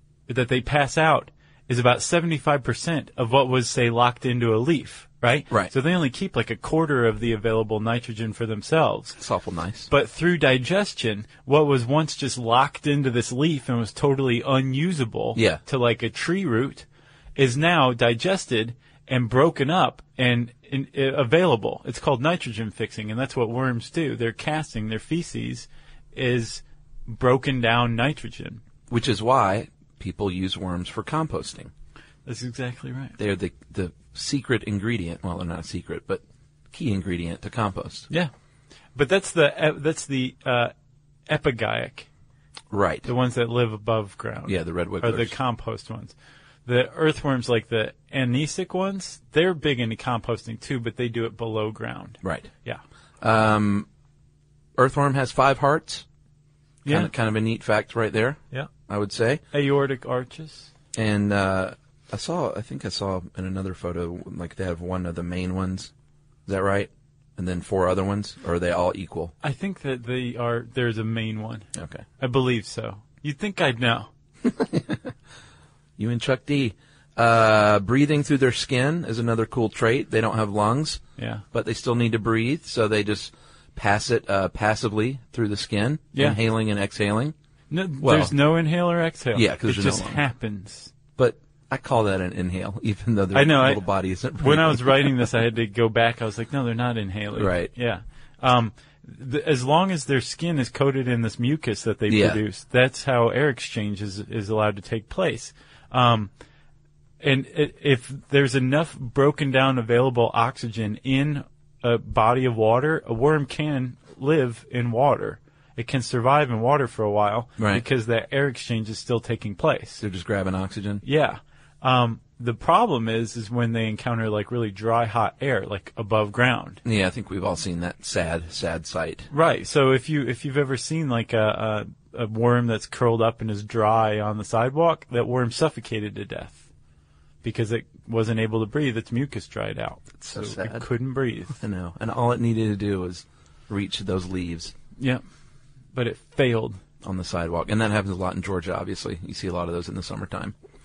that they pass out is about 75% of what was, say, locked into a leaf, right? Right. So they only keep like a quarter of the available nitrogen for themselves. It's awful nice. But through digestion, what was once just locked into this leaf and was totally unusable Yeah. to like a tree root is now digested and broken up and in, uh, available. It's called nitrogen fixing, and that's what worms do. They're casting their feces is broken down nitrogen. Which is why people use worms for composting. That's exactly right. They're the the secret ingredient. Well, they're not secret, but key ingredient to compost. Yeah, but that's the uh, that's the uh, epigeic, Right. the ones that live above ground. Yeah, the red Or the wigglers. compost ones. The earthworms, like the anisic ones, they're big into composting too, but they do it below ground. Right. Yeah. Um, earthworm has five hearts. Yeah. Kind of, kind of a neat fact right there, yeah. I would say. Aortic arches. And uh, I saw, I think I saw in another photo, like they have one of the main ones. Is that right? And then four other ones, or are they all equal? I think that they are. There's a main one. Okay. I believe so. You'd think I'd know. You and Chuck D. Uh, breathing through their skin is another cool trait. They don't have lungs, Yeah. but they still need to breathe, so they just pass it uh, passively through the skin, Yeah. inhaling and exhaling. No, Well- there's no inhale or exhale. Yeah, 'cause it there's no just lung. happens. But I call that an inhale, even though their I know, I- little body isn't. Breathing. When I was writing this, I had to go back. I was like, no, they're not inhalers. Right. Yeah. Um, th- as long as their skin is coated in this mucus that they Yeah. produce, that's how air exchange is, is allowed to take place. Um, and i if there's enough broken down available oxygen in a body of water, a worm can live in water. It can survive in water for a while Right. because that air exchange is still taking place. they're just grabbing oxygen. Yeah. Um, the problem is, is when they encounter like really dry, hot air, like above ground. Yeah, I think we've all seen that sad, sad sight. Right. So if you if you've ever seen like a, a a worm that's curled up and is dry on the sidewalk, that worm suffocated to death because it wasn't able to breathe. Its mucus dried out, so it sad. couldn't breathe. I know, and all it needed to do was reach those leaves yeah. But it failed. on the sidewalk, and that happens a lot in Georgia. Obviously, you see a lot of those in the summertime.